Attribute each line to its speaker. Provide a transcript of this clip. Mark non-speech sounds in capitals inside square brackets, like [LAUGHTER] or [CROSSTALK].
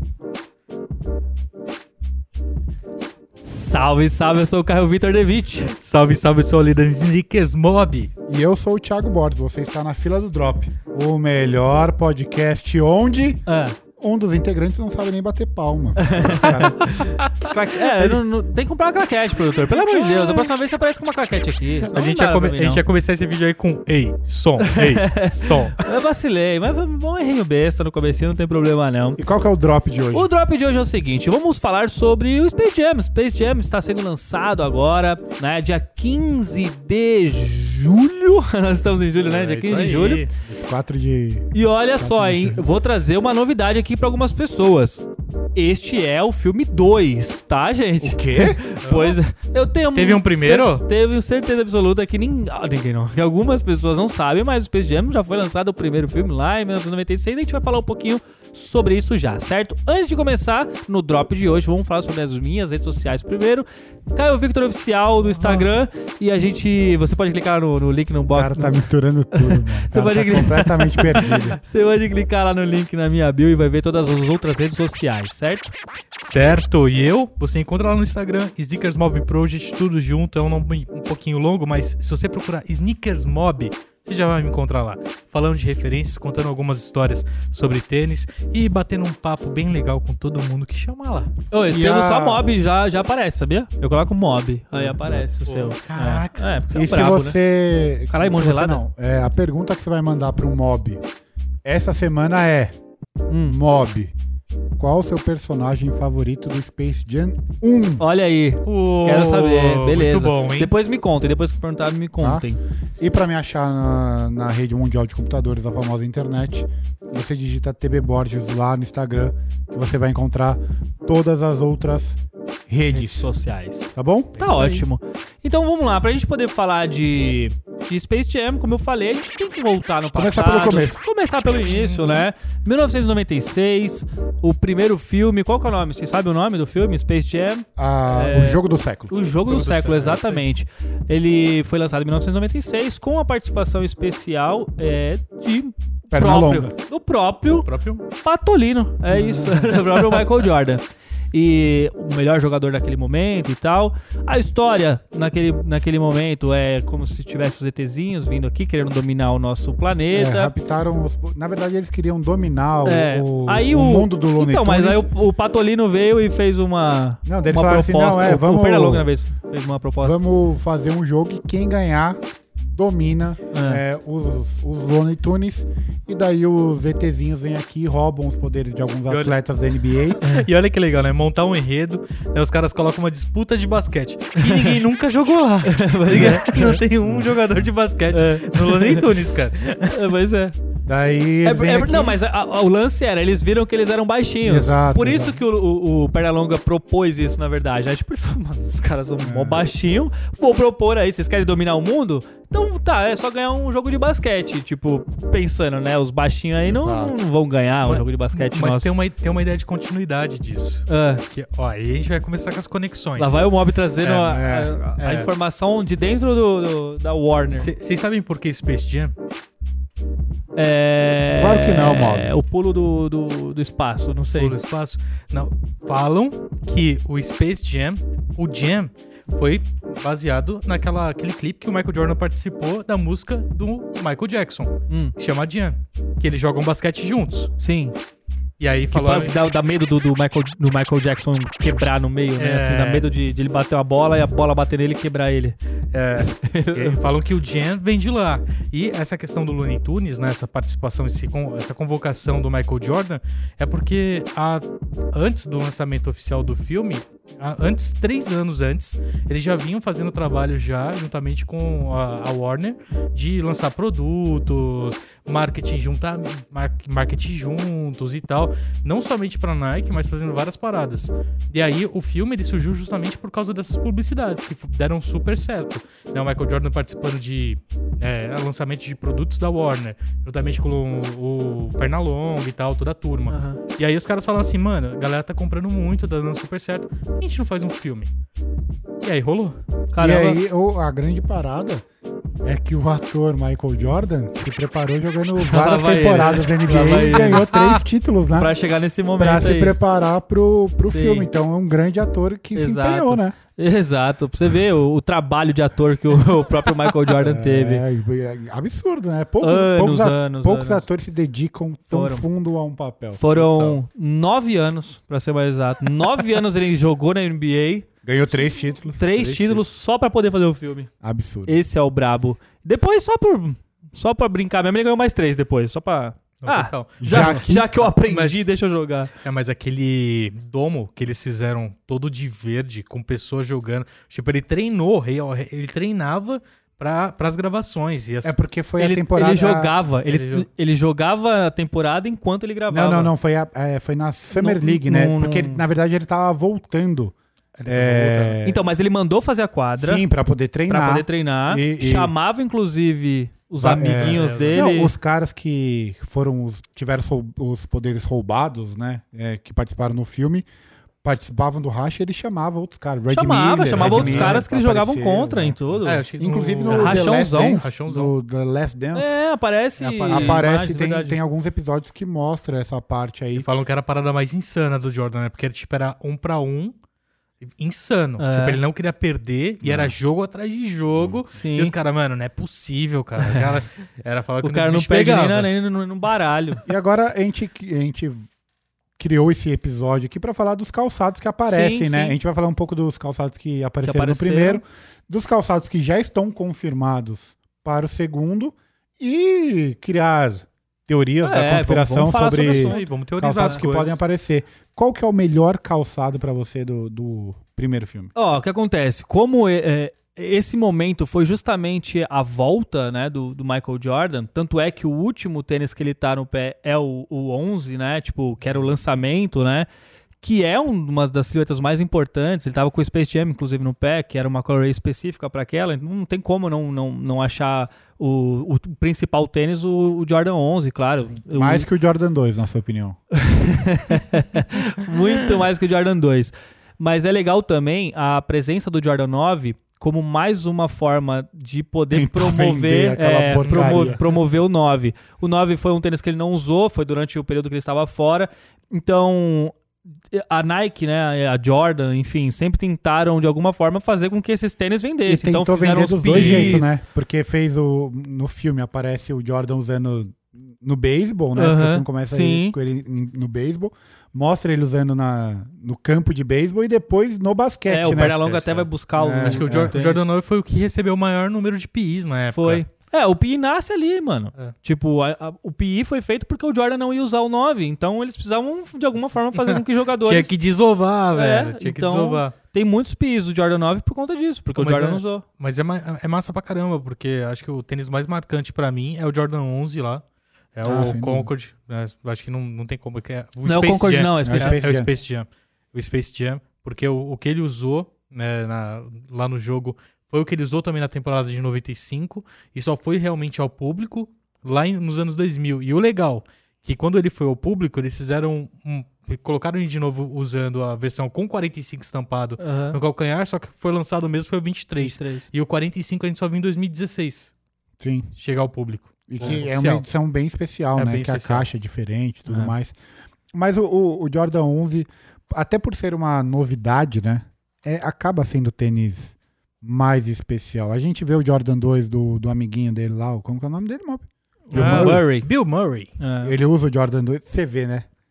Speaker 1: Salve, salve, eu sou o Caio Vitor Devitch.
Speaker 2: Salve, salve, eu sou o líder Snickers Mob.
Speaker 3: E eu sou o Thiago Borges, você está na fila do Drop, o melhor podcast onde
Speaker 1: Ah,
Speaker 3: um dos integrantes não sabe nem
Speaker 1: [LAUGHS]
Speaker 3: bater palma. Cara,
Speaker 2: [LAUGHS]
Speaker 1: craque- é, não, não- tem que comprar uma claquete, produtor. Pelo amor de Deus, a próxima vez você aparece com uma claquete aqui.
Speaker 2: A gente, ia come- a gente ia começar esse vídeo aí com Ei, som,
Speaker 1: [LAUGHS]
Speaker 2: ei, som.
Speaker 1: Eu vacilei, mas foi um bom errinho besta no comecinho, não tem problema não.
Speaker 3: e qual que é o drop de hoje?
Speaker 1: O drop de hoje é o seguinte, vamos falar sobre o Space Jam. Space Jam está sendo lançado agora, né, dia 15 de julho. [LAUGHS] Nós estamos em julho, né?
Speaker 2: É
Speaker 1: Dia 15 de julho.
Speaker 3: 4 de.
Speaker 1: E olha só, hein, eu vou trazer uma novidade aqui para algumas pessoas. Este é o filme 2, tá, gente?
Speaker 2: quê?
Speaker 1: [LAUGHS] Pois é, eu tenho
Speaker 2: Teve um primeiro?
Speaker 1: cer- Teve certeza absoluta que ninguém, ah, ninguém não, que algumas pessoas não sabem, mas o Space Jam já foi lançado o primeiro filme lá em 1996, a gente vai falar um pouquinho sobre isso já, certo? Antes de começar no drop de hoje, vamos falar sobre as minhas redes sociais primeiro. Caio Victor oficial no Instagram
Speaker 2: Ah.
Speaker 1: e a gente, você pode clicar no, no link no
Speaker 3: O
Speaker 1: box.
Speaker 3: cara
Speaker 1: no-
Speaker 3: tá misturando tudo, mano. O cara
Speaker 1: pode
Speaker 3: tá
Speaker 1: crer.
Speaker 3: completamente perdido.
Speaker 1: Você pode clicar lá no link na minha bio e vai ver todas as outras redes sociais, certo?
Speaker 2: Certo, e eu? Você encontra lá no Instagram, Snickers Mob Project, tudo junto. É um nome um pouquinho longo, mas se você procurar Snickers Mob, você já vai me encontrar lá. Falando de referências, contando algumas histórias sobre tênis e batendo um papo bem legal com todo mundo que chama lá.
Speaker 1: Ô, esse
Speaker 3: E
Speaker 1: tempo
Speaker 3: a-
Speaker 1: só mob já, já aparece, sabia? Eu coloco mob, aí aparece o seu.
Speaker 2: caraca.
Speaker 1: É, é porque você é
Speaker 3: e
Speaker 1: um
Speaker 3: se
Speaker 1: brabo, né?
Speaker 3: você.
Speaker 1: Caralho,
Speaker 3: se
Speaker 1: mão
Speaker 3: você
Speaker 1: gelada?
Speaker 3: Não, é, a pergunta que você vai mandar para um mob essa semana é:
Speaker 1: Hum.
Speaker 3: Mob, qual o seu personagem favorito do Space Jam 1?
Speaker 1: Olha aí.
Speaker 2: Ô,
Speaker 1: Quero saber, beleza.
Speaker 2: Muito bom, hein?
Speaker 1: Depois me contem, depois que perguntar, me contem.
Speaker 3: E pra me achar na, na rede mundial de computadores, a famosa internet, você digita TB Borges lá no Instagram, que você vai encontrar todas as outras
Speaker 1: Redes
Speaker 3: redes,
Speaker 1: sociais.
Speaker 3: tá bom?
Speaker 1: Tá ótimo. Então vamos lá, pra gente poder falar de, de Space Jam, como eu falei, a gente tem que voltar no
Speaker 3: Começar
Speaker 1: passado.
Speaker 3: pelo começo.
Speaker 1: Começar pelo início, né? 1996, o primeiro filme, qual que é o nome? Vocês sabem o nome do filme? Space Jam?
Speaker 3: Ah,
Speaker 1: É.
Speaker 3: O jogo do século.
Speaker 1: O jogo do,
Speaker 2: do
Speaker 1: século,
Speaker 2: século,
Speaker 1: exatamente. Ele foi lançado em 1996 com a participação especial é, de
Speaker 3: Pernalonga.
Speaker 1: próprio, do próprio
Speaker 2: O próprio
Speaker 1: Patolino. É isso, [LAUGHS] o próprio Michael Jordan. E o melhor jogador daquele momento e tal. A história naquele, naquele momento é como se tivesse os ETzinhos vindo aqui querendo dominar o nosso
Speaker 3: É,
Speaker 1: planeta.
Speaker 3: raptaram os. Na verdade, eles queriam dominar o,
Speaker 1: É,
Speaker 3: o-
Speaker 1: aí
Speaker 3: o
Speaker 1: o,
Speaker 3: mundo do Looney
Speaker 1: Então, mas
Speaker 3: Tunes.
Speaker 1: aí o, o Patolino veio e fez uma,
Speaker 3: Não, daí eles
Speaker 1: uma
Speaker 3: falaram assim,
Speaker 1: proposta.
Speaker 3: não, é,
Speaker 1: o-
Speaker 3: vamos-
Speaker 1: O Pernalonga na vez fez uma proposta.
Speaker 3: Vamos fazer um jogo e quem ganhar domina
Speaker 1: É.
Speaker 3: é, os, os Looney Tunes. E daí os ETzinhos vêm aqui e roubam os poderes de alguns
Speaker 2: olha-
Speaker 3: atletas da NBA.
Speaker 2: [LAUGHS] E olha que legal, né? Montar um enredo, né? os caras colocam uma disputa de basquete. E
Speaker 1: [LAUGHS]
Speaker 2: ninguém nunca jogou lá. Ninguém- [LAUGHS] Não tem um jogador de basquete
Speaker 1: É.
Speaker 2: no Looney Tunes, cara.
Speaker 1: É, Pois é.
Speaker 3: Daí.
Speaker 1: É,
Speaker 3: eles vêm
Speaker 1: é,
Speaker 3: aqui-
Speaker 1: não, mas a- a- o lance era, eles viram que eles eram baixinhos.
Speaker 3: Exato,
Speaker 1: Por isso
Speaker 3: exato.
Speaker 1: que o, o, o Pernalonga propôs isso, na verdade. Aí, tipo, [LAUGHS] ele falou, mano, os caras são mó baixinho. Vou propor aí, vocês querem dominar o mundo? Então tá, é só ganhar um jogo de basquete. Tipo, pensando, né? Os baixinhos aí não,
Speaker 3: Exato.
Speaker 1: não vão ganhar um
Speaker 2: Mas-
Speaker 1: jogo de basquete
Speaker 2: Mas
Speaker 1: nosso.
Speaker 2: tem um- uma, tem uma ideia de continuidade disso.
Speaker 1: Ah,
Speaker 2: Que, ó, aí a gente vai começar com as conexões.
Speaker 1: lá vai o Mob trazendo
Speaker 2: É,
Speaker 1: a, a- a
Speaker 2: é.
Speaker 1: informação de dentro do, do- da Warner.
Speaker 2: Cê- Vocês sabem por que Space Jam?
Speaker 1: É,
Speaker 3: Claro que não, Mob.
Speaker 1: É, o pulo do, do, do espaço, não sei.
Speaker 2: Pelo espaço? Não. Falam que o Space Jam, o Jam, foi baseado naquela aquele clipe que o Michael Jordan participou da música do Michael Jackson,
Speaker 1: Hum,
Speaker 2: que chama Jam. Que eles jogam basquete juntos.
Speaker 1: sim.
Speaker 2: E aí
Speaker 1: Que
Speaker 2: falaram.
Speaker 1: dá, dá medo do, do Michael, do Michael Jackson quebrar no meio, né?
Speaker 2: É.
Speaker 1: Assim, dá medo de, de ele bater uma bola e a bola bater nele e quebrar ele.
Speaker 2: É, e falam que o Jen vem de lá. E essa questão do Looney Tunes, né, essa participação, esse con- essa convocação do Michael Jordan, é porque a- antes do lançamento oficial do filme, a- antes, três anos antes, eles já vinham fazendo trabalho já, juntamente com a, a Warner, de lançar produtos, marketing, junta, mar- marketing juntos e tal. Não somente pra Nike, mas fazendo várias paradas. E aí o filme ele surgiu justamente por causa dessas publicidades que f- deram super certo né, o Michael Jordan participando de é, lançamento de produtos da Warner, juntamente com o, o Pernalonga e tal, toda a turma.
Speaker 1: Aham.
Speaker 2: E aí os caras falaram assim, mano, a galera tá comprando muito, tá dando super certo, por que a gente não faz um filme? E aí rolou.
Speaker 1: Caramba.
Speaker 3: E aí, o- a grande parada é que o ator Michael Jordan se preparou
Speaker 1: [LAUGHS]
Speaker 3: jogando várias
Speaker 1: vai ele.
Speaker 3: temporadas da
Speaker 1: Lá vai
Speaker 3: NBA e
Speaker 1: ele. Ah,
Speaker 3: ganhou três títulos, né?
Speaker 1: Pra chegar nesse momento
Speaker 3: pra se
Speaker 1: aí.
Speaker 3: preparar pro, pro
Speaker 1: Sim.
Speaker 3: filme. Então é um grande ator que se
Speaker 1: Exato.
Speaker 3: empenhou, né?
Speaker 1: Exato, pra você ver o, o trabalho de ator que o, [LAUGHS] o próprio Michael Jordan teve.
Speaker 3: É, é absurdo, né? Poucos,
Speaker 1: Anos,
Speaker 3: poucos, a-
Speaker 1: anos,
Speaker 3: poucos
Speaker 1: anos.
Speaker 3: atores se dedicam tão
Speaker 1: Foram.
Speaker 3: fundo a um papel.
Speaker 1: Foram nove anos, pra ser mais exato. Nove anos ele jogou na NBA,
Speaker 3: Ganhou três títulos.
Speaker 1: três títulos só pra poder fazer o filme.
Speaker 3: Absurdo.
Speaker 1: Esse é o brabo. Depois, só por. Só pra brincar mesmo, ele ganhou mais três depois. Só pra.
Speaker 2: Não,
Speaker 1: Ah,
Speaker 2: total.
Speaker 1: já,
Speaker 3: Já que-
Speaker 1: já que eu aprendi,
Speaker 2: Mas-
Speaker 1: deixa eu jogar.
Speaker 2: É, mas aquele domo que eles fizeram todo de verde, com pessoas jogando. Tipo, ele treinou, ele, ele treinava pra, pras gravações. E as-
Speaker 3: É porque foi
Speaker 1: ele,
Speaker 3: a temporada.
Speaker 1: ele jogava, ele,
Speaker 2: Ele jo-
Speaker 1: ele jogava a temporada enquanto ele
Speaker 3: Não,
Speaker 1: gravava.
Speaker 3: não, não. Foi, a- é, foi na Summer
Speaker 1: Não,
Speaker 3: League, né?
Speaker 1: não,
Speaker 3: porque,
Speaker 1: não.
Speaker 3: na verdade, ele tava voltando.
Speaker 2: Ele
Speaker 3: É,
Speaker 1: Então, mas ele mandou fazer a quadra
Speaker 3: Sim, pra poder treinar.
Speaker 1: pra poder treinar.
Speaker 3: E- e-
Speaker 1: Chamava, inclusive, os
Speaker 3: Ah, é,
Speaker 1: amiguinhos
Speaker 2: é.
Speaker 1: dele.
Speaker 3: Não, os caras que foram os- tiveram os rou- os poderes roubados, né? é, que participaram no filme, participavam do racha, eles chamavam outros caras. Red
Speaker 1: chamava,
Speaker 3: Miller,
Speaker 1: chamava
Speaker 3: Red
Speaker 1: outros
Speaker 3: Miller,
Speaker 1: caras que eles jogavam
Speaker 3: apareceram,
Speaker 1: contra
Speaker 3: né?
Speaker 1: em tudo.
Speaker 2: É,
Speaker 1: É,
Speaker 2: acho que
Speaker 3: Inclusive no,
Speaker 1: no-
Speaker 3: The Last
Speaker 1: Rachãozão.
Speaker 3: Dance,
Speaker 2: Rachãozão.
Speaker 3: no The Last Dance,
Speaker 1: É, aparece.
Speaker 2: É, Aparece,
Speaker 3: aparece,
Speaker 1: imagens,
Speaker 3: tem,
Speaker 1: verdade.
Speaker 3: tem alguns episódios que mostram essa parte aí.
Speaker 2: Falam que era a parada mais insana do Jordan, né? Porque era, tipo, era um pra um, insano.
Speaker 1: É.
Speaker 2: Tipo, ele não queria perder e era jogo atrás de jogo.
Speaker 1: Sim.
Speaker 2: E os caras, mano, não é possível, cara. O
Speaker 1: [LAUGHS]
Speaker 2: cara era falar que
Speaker 1: O cara não
Speaker 2: bicho
Speaker 1: perde nem,
Speaker 2: pegava. né?
Speaker 1: na, nem no, no baralho.
Speaker 3: E agora a gente, a gente criou esse episódio aqui pra falar dos calçados que aparecem,
Speaker 1: Sim,
Speaker 3: né?
Speaker 1: sim.
Speaker 3: A gente vai falar um pouco dos calçados que apareceram,
Speaker 1: apareceram.
Speaker 3: no primeiro, dos calçados que já estão confirmados para o segundo e criar teorias
Speaker 1: É,
Speaker 3: da
Speaker 1: vamos-
Speaker 3: conspiração
Speaker 1: vamos falar sobre
Speaker 3: sobre,
Speaker 2: Isso aí, vamos teorizar
Speaker 3: calçados
Speaker 2: as
Speaker 3: que
Speaker 2: coisas.
Speaker 3: podem aparecer. Qual que é o melhor calçado pra você do, do primeiro filme?
Speaker 1: Ó, o que acontece? Como é, é, esse momento foi justamente a volta né, do, do Michael Jordan, tanto é que o último tênis que ele tá no pé é o, o 11, né? Tipo, que era o lançamento, né? Que é um- uma das silhuetas mais importantes. Ele tava com o Space Jam, inclusive, no pé, que era uma cor específica para aquela. Então, Não tem como não, não, não achar o, o principal tênis, o, o Jordan 11, claro. O-
Speaker 3: Mais que o Jordan 2, na sua opinião.
Speaker 1: Muito mais que o Jordan 2. Mas é legal também a presença do Jordan 9 como mais uma forma de poder
Speaker 3: Tentar vender
Speaker 1: promover,
Speaker 3: aquela
Speaker 1: é,
Speaker 3: porcaria.
Speaker 1: promo- promover o 9. O 9 foi um tênis que ele não usou, foi durante o período que ele estava fora. Então, a Nike, né, a Jordan, enfim, sempre tentaram de alguma forma fazer com que esses tênis
Speaker 3: E
Speaker 1: vendessem.
Speaker 3: tentou
Speaker 1: então fizeram
Speaker 3: vender
Speaker 1: os
Speaker 3: dos dois
Speaker 1: pins.
Speaker 3: jeitos, né? Porque fez o. No filme aparece o Jordan usando no beisebol, né? Porque
Speaker 1: Aham,
Speaker 3: o filme começa
Speaker 1: sim.
Speaker 3: ele- com ele em- no beisebol. Mostra ele usando na, no campo de beisebol e depois no basquete,
Speaker 1: É, o
Speaker 3: né?
Speaker 1: Pernalonga até vai buscar o.
Speaker 3: É,
Speaker 2: Acho que o
Speaker 3: É,
Speaker 2: Jor-
Speaker 1: tênis.
Speaker 2: Jordan 9 foi o que recebeu o maior número de PIs na época.
Speaker 1: Foi. É, o PI nasce ali, mano.
Speaker 2: É.
Speaker 1: Tipo, a- a- o PI foi feito porque o Jordan não ia usar o 9. Então eles precisavam, de alguma forma, fazer com que jogadores.
Speaker 2: Tinha que desovar,
Speaker 1: É,
Speaker 2: velho. Tinha que
Speaker 1: então-
Speaker 2: desovar.
Speaker 1: Tem muitos PIs do Jordan 9 por conta disso, porque o
Speaker 2: Mas
Speaker 1: Jordan
Speaker 2: é-
Speaker 1: não usou.
Speaker 2: Mas é, ma- é massa pra caramba, porque acho que o tênis mais marcante pra mim é o Jordan 11 lá. É
Speaker 3: Ah,
Speaker 2: o
Speaker 3: sem
Speaker 2: Concord. né? Acho que não, não tem como. Que é o
Speaker 1: não é o
Speaker 2: Space
Speaker 1: Concorde,
Speaker 2: Jam.
Speaker 1: não, é
Speaker 3: É o
Speaker 1: Space
Speaker 2: É,
Speaker 3: Space
Speaker 2: é o
Speaker 3: Jam.
Speaker 2: Space Jam. É O Space Jam, porque o, o que ele usou né, na- lá no jogo foi o que ele usou também na temporada de 95 e só foi realmente ao público lá em- nos anos 2000. E o legal, que quando ele foi ao público, eles fizeram um, colocaram ele de novo usando a versão com 45 estampado
Speaker 1: Aham.
Speaker 2: no calcanhar, só que foi lançado mesmo foi o 23.
Speaker 1: 23.
Speaker 2: E o 45 a gente só viu em 2016
Speaker 3: Sim.
Speaker 2: chegar ao público.
Speaker 3: E
Speaker 2: Bom,
Speaker 3: que é uma
Speaker 2: oficial.
Speaker 3: edição bem especial,
Speaker 2: É
Speaker 3: né?
Speaker 2: bem
Speaker 3: que
Speaker 2: especial.
Speaker 3: a caixa é diferente e tudo
Speaker 1: É.
Speaker 3: mais. Mas o, o, o Jordan 11, até por ser uma novidade, né? É, acaba sendo o tênis mais especial. A gente vê o Jordan 2 do, do amiguinho dele lá, o- como que é o nome dele, Mob?
Speaker 1: Bill
Speaker 2: Ah,
Speaker 1: Murray.
Speaker 2: Bill Murray.
Speaker 1: É.
Speaker 3: Ele usa o Jordan 2, você vê, né?